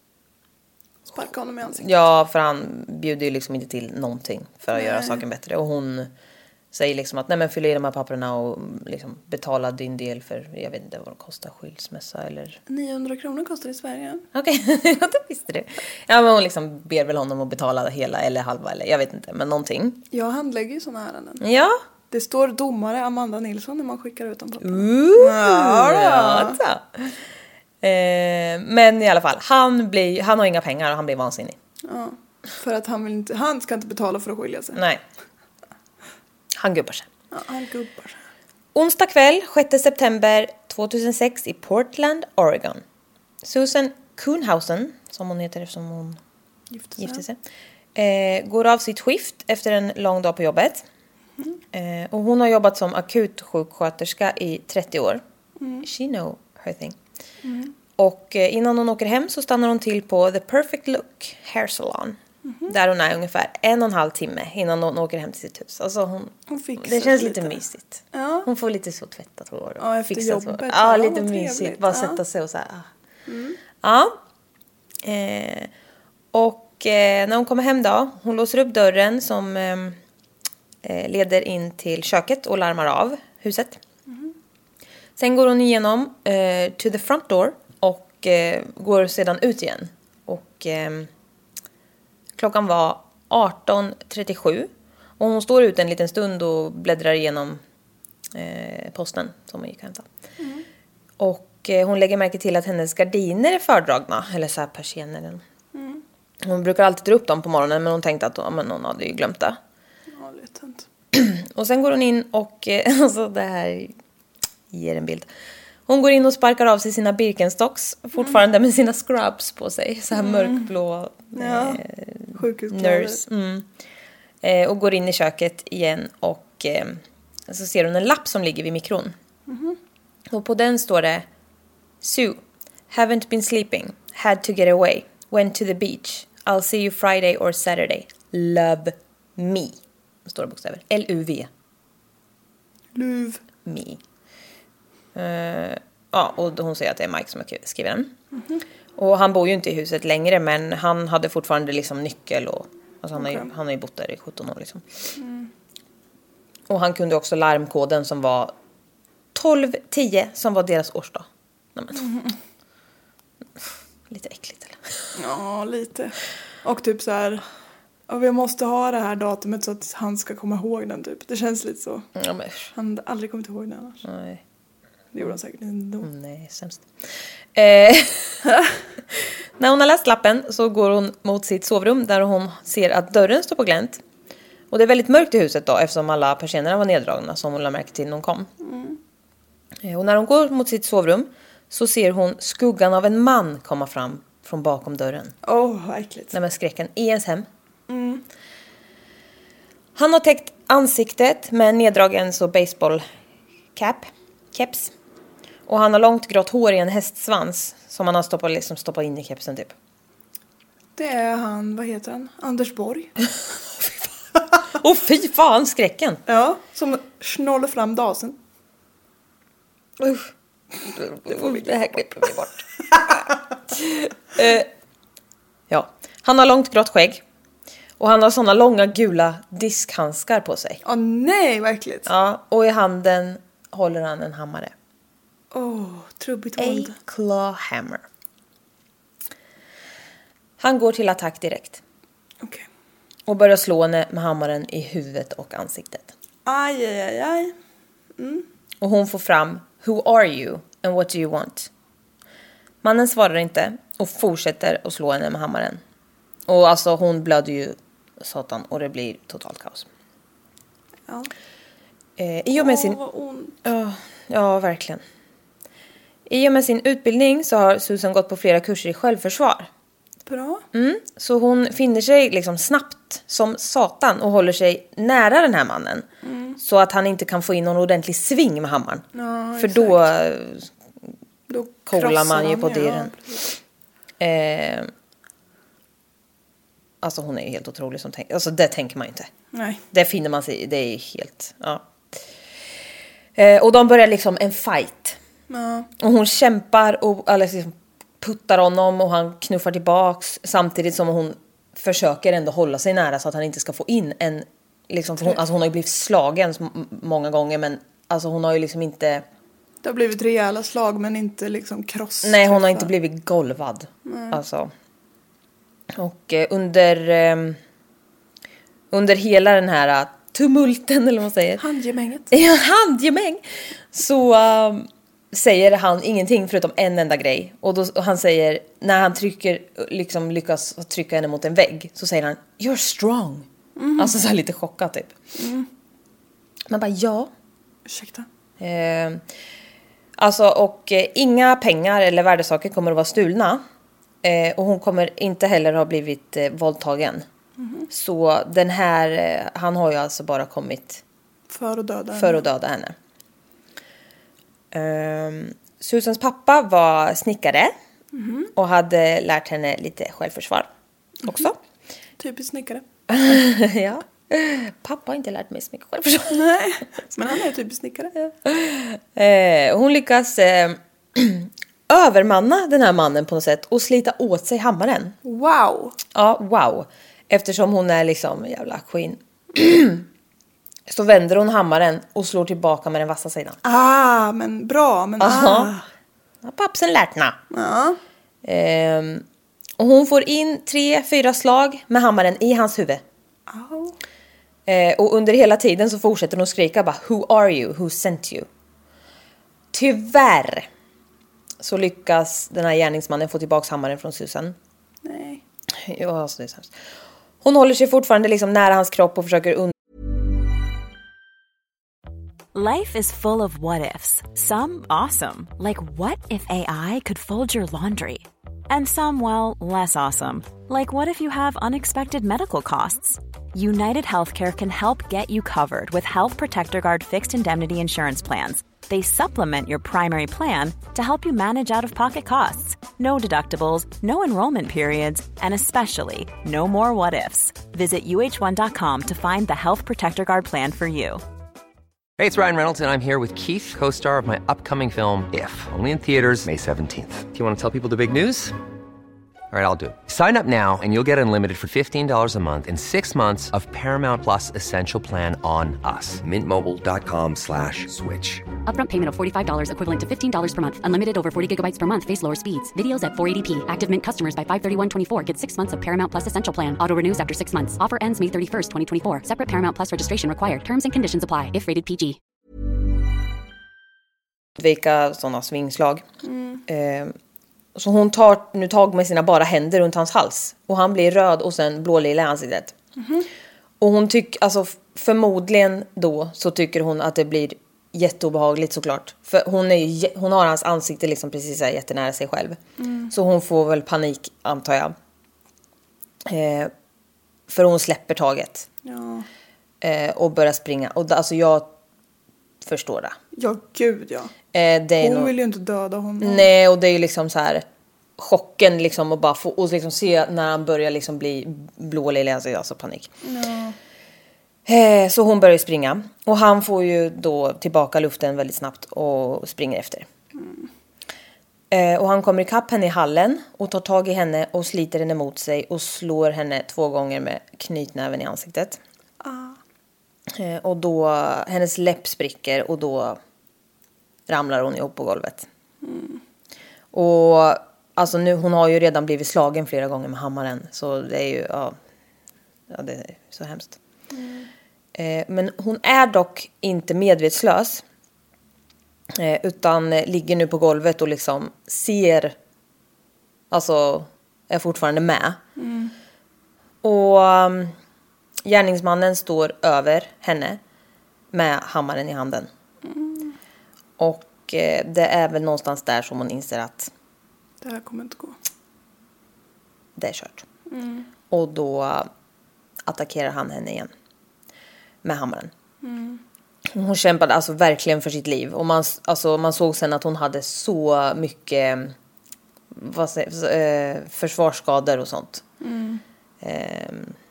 Sparka honom i ansiktet. ja, för han bjuder ju liksom inte till någonting för att göra Nej. saken bättre. Och hon säger liksom att nej men fyll i de här papperna och mm, liksom betala din del för jag vet inte vad det kostar skilsmässa eller 900 kronor kostar det i Sverige. Okej, ja, det visste du. Ja, men hon liksom ber väl honom att betala hela eller halva eller jag vet inte, men någonting. Jag handlägger ju sådana ärenden. Ja. Det står domare Amanda Nilsson när man skickar ut dem. På. Ooh, ja då. Eh, men i alla fall, han, blir, han har inga pengar och han blir vansinnig. Ja. För att han, vill inte, han ska inte betala för att skilja sig. Nej. Han gubbar sig. Ja, han gubbar sig. Onsdag kväll, 6 september 2006 i Portland, Oregon. Susan Kuhnhausen, som hon heter eftersom hon Gifte sig. gifte sig. Eh, går av sitt skift efter en lång dag på jobbet. Eh, och hon har jobbat som akutsjuksköterska i 30 år. Mm. She know her thing. Och eh, innan hon åker hem så stannar hon till på The Perfect Look Hair Salon. Mm-hmm. Där hon är ungefär en och en halv timme innan hon åker hem till sitt hus. Alltså hon, Hon fixar det känns sig lite lite. mysigt. Ja. Hon får lite så tvättat hår och Ja, efter fixat hår. jobbet. Ja, Ja, lite vad trevligt. mysigt. Bara Ja. Mm. sätta sig och så här. ah. Ja. Eh, och eh, när hon kommer hem då, hon låser upp dörren som ehm, eh, leder in till köket och larmar av huset. Mm. Sen går hon igenom eh, to the front door och eh, går sedan ut igen. Och ehm, klockan var 18.37 och hon står ute en liten stund och bläddrar igenom eh, posten som hon gick och hämtade. Och eh, hon lägger märke till att hennes gardiner är fördragna, eller så här persienner. eller nåt. Hon brukar alltid dra upp dem på morgonen men hon tänkte att ja, men hon hade ju glömt det. Ja, lite inte. Och sen går hon in och, eh, alltså det här ger en bild. Hon går in och sparkar av sig sina Birkenstocks, fortfarande med sina scrubs på sig. Så här mörkblå eh, Ja. Sjukhuskläder. nurse. Mm. Eh, och går in i köket igen och eh, så ser hon en lapp som ligger vid mikron. Och på den står det Sue, haven't been sleeping, had to get away, went to the beach, I'll see you Friday or Saturday, love me. Står det bokstäver. L-U-V. Luv. Me. Eh, ja, och hon säger att det är Mike som har skrivit den. Och han bor ju inte i huset längre men han hade fortfarande liksom nyckel och alltså han, har ju, han har ju bott där i 17 år liksom. Och han kunde också larmkoden som var 1210 som var deras årsdag. Nej, men. Lite äckligt eller? Ja, lite. Och typ så här. Ja, vi måste ha det här datumet så att han ska komma ihåg den typ. Det känns lite så. Ja, men, usch. Han hade aldrig kommit ihåg den annars. nej. Det gjorde han säkert ändå. Nej, sämst. Eh, när hon har läst lappen så går hon mot sitt sovrum där hon ser att dörren står på glänt. Och det är väldigt mörkt i huset då eftersom alla persiennerna var neddragna som hon lade märke till när hon kom. Eh, Och när hon går mot sitt sovrum så ser hon skuggan av en man komma fram från bakom dörren. Åh, vad äckligt. Nej men skräcken i ens hem. Han har täckt ansiktet med en neddragen så baseball cap, keps. Och han har långt grått hår i en hästsvans som han har stoppat, liksom stoppat in i kepsen typ. Det är han, vad heter han? Anders Borg. Åh fy fan skräcken! Ja, som snålar fram dasen. Usch. Det här klipper vi bort. Eh, ja, han har långt grått skägg. Och han har såna långa gula diskhandskar på sig. Åh nej, vad äckligt. Åh, Ja, och i handen håller han en hammare. trubbigt A våld. claw hammer. Han går till attack direkt Okej. och börjar slå henne med hammaren i huvudet och ansiktet. Aj, aj, aj, aj. Och hon får fram “Who are you and what do you want?” Mannen svarar inte och fortsätter att slå henne med hammaren. Och alltså hon blöder ju satan och det blir totalt kaos. Ja. Eh, I och med sin Åh, vad ont. Ja, ja, verkligen. I och med sin utbildning så har Susan gått på flera kurser i självförsvar. Bra. Mm. Så hon finner sig liksom snabbt som satan och håller sig nära den här mannen. Så att han inte kan få in någon ordentlig sving med hammaren. Ja, För då... Då kollar krossar man ju han på ja, dyren. precis. Eh, alltså hon är ju helt otrolig som tänker... Alltså det tänker man ju inte. Nej. Det finner man sig i. Det är helt... Ja. Eh, och de börjar liksom en fight. Ja. Och hon kämpar och eller liksom puttar honom och han knuffar tillbaks samtidigt som hon försöker ändå hålla sig nära så att han inte ska få in en... Liksom, för hon, alltså hon har ju blivit slagen så m- många gånger men alltså hon har ju liksom inte... Det har blivit rejäla slag men inte liksom kross. Nej hon har inte blivit golvad. Alltså. Och eh, under... ehm, under hela den här eh, tumulten eller vad man säger. Handgemänget. i en handgemäng så ehm, säger han ingenting förutom en enda grej. Och, då, och han säger, när han trycker, liksom lyckas trycka henne mot en vägg så säger han “You're strong”. Alltså så här lite chockad typ. Man bara ja. Ursäkta. Eh, alltså och eh, inga pengar eller värdesaker kommer att vara stulna. Eh, och hon kommer inte heller ha blivit eh, våldtagen. Så den här, eh, han har ju alltså bara kommit För att döda för henne. att döda henne. Ehm, Susans pappa var snickare och hade lärt henne lite självförsvar också. Typiskt snickare. ja. Pappa har inte lärt mig så mycket självförsvar. Mhm. Nej. Men han är typiskt snickare. Eh, hon lyckas eh, övermanna den här mannen på något sätt och slita åt sig hammaren. Wow. Ja, wow. Eftersom hon är liksom en jävla queen. Så vänder hon hammaren och slår tillbaka med den vassa sidan. Ah, men bra. Men ah. Ja. Ah. Pappsen lärt na. Ja. Ehm, och hon får in tre, fyra slag med hammaren i hans huvud. Au. Eh, och under hela tiden så fortsätter hon skrika bara “Who are you? Who sent you?” Tyvärr så lyckas den här gärningsmannen få tillbaks hammaren från Susan. Nej. Ja, alltså det är så hemskt. Hon håller sig fortfarande liksom nära hans kropp och försöker und- Life is full of what ifs. Some awesome, like what if AI could fold your laundry? And some, well, less awesome, like what if you have unexpected medical costs? United Healthcare can help get you covered with Health Protector Guard fixed indemnity insurance plans. They supplement your primary plan to help you manage out of pocket costs. No deductibles, no enrollment periods, and especially no more what ifs. Visit uh1.com to find the Health Protector Guard plan for you. Hey, it's Ryan Reynolds, and I'm here with Keith, co star of my upcoming film, If, only in theaters, May 17th. Do you want to tell people the big news? All right, I'll do. it. Sign up now and you'll get unlimited for $15 a month in six months of Paramount Plus Essential Plan on us. Mintmobile.com slash switch. Upfront payment of $45 equivalent to $15 per month. Unlimited over 40 gigabytes per month. Face lower speeds. Videos at 480p. Active Mint customers by 531.24 get six months of Paramount Plus Essential Plan. Auto renews after six months. Offer ends May 31st, 2024. Separate Paramount Plus registration required. Terms and conditions apply if rated PG. undvika sådana svingslag. Mm. Eh, så hon tar nu tag med sina bara händer runt hans hals. Och han blir röd och sen blålila i ansiktet. Mhm. Och hon tycker, alltså f- förmodligen då så tycker hon att det blir jätteobehagligt såklart. För hon, är ju, jä- hon har hans ansikte liksom precis så här jättenära sig själv. Mm. Så hon får väl panik antar jag. Eh, för hon släpper taget. Ja. Eh, och börjar springa. Och d- alltså jag förstår det. Ja, gud ja. Eh, det är nog- Hon vill ju inte döda honom. Nej, och det är ju liksom så här chocken liksom och bara få och liksom se när han börjar liksom bli blå och lila, alltså, alltså panik. Eh, Så hon börjar ju springa och han får ju då tillbaka luften väldigt snabbt och springer efter. Eh, Och han kommer ikapp henne i hallen och tar tag i henne och sliter henne mot sig och slår henne två gånger med knytnäven i ansiktet. Eh, Och då, hennes läpp spricker och då ramlar hon ihop på golvet. Och alltså nu, hon har ju redan blivit slagen flera gånger med hammaren. Så det är ju, ja, ja det är så hemskt. Eh, men hon är dock inte medvetslös. Eh, utan eh, ligger nu på golvet och liksom ser alltså är fortfarande med. Och um, gärningsmannen står över henne med hammaren i handen. Och eh, det är väl någonstans där som hon inser att Det här kommer inte gå. det är kört. Och då attackerar han henne igen med hammaren. Hon kämpade alltså verkligen för sitt liv och man, alltså, man såg sen att hon hade så mycket vad, sä- eh, försvarsskador och sånt. Ehm,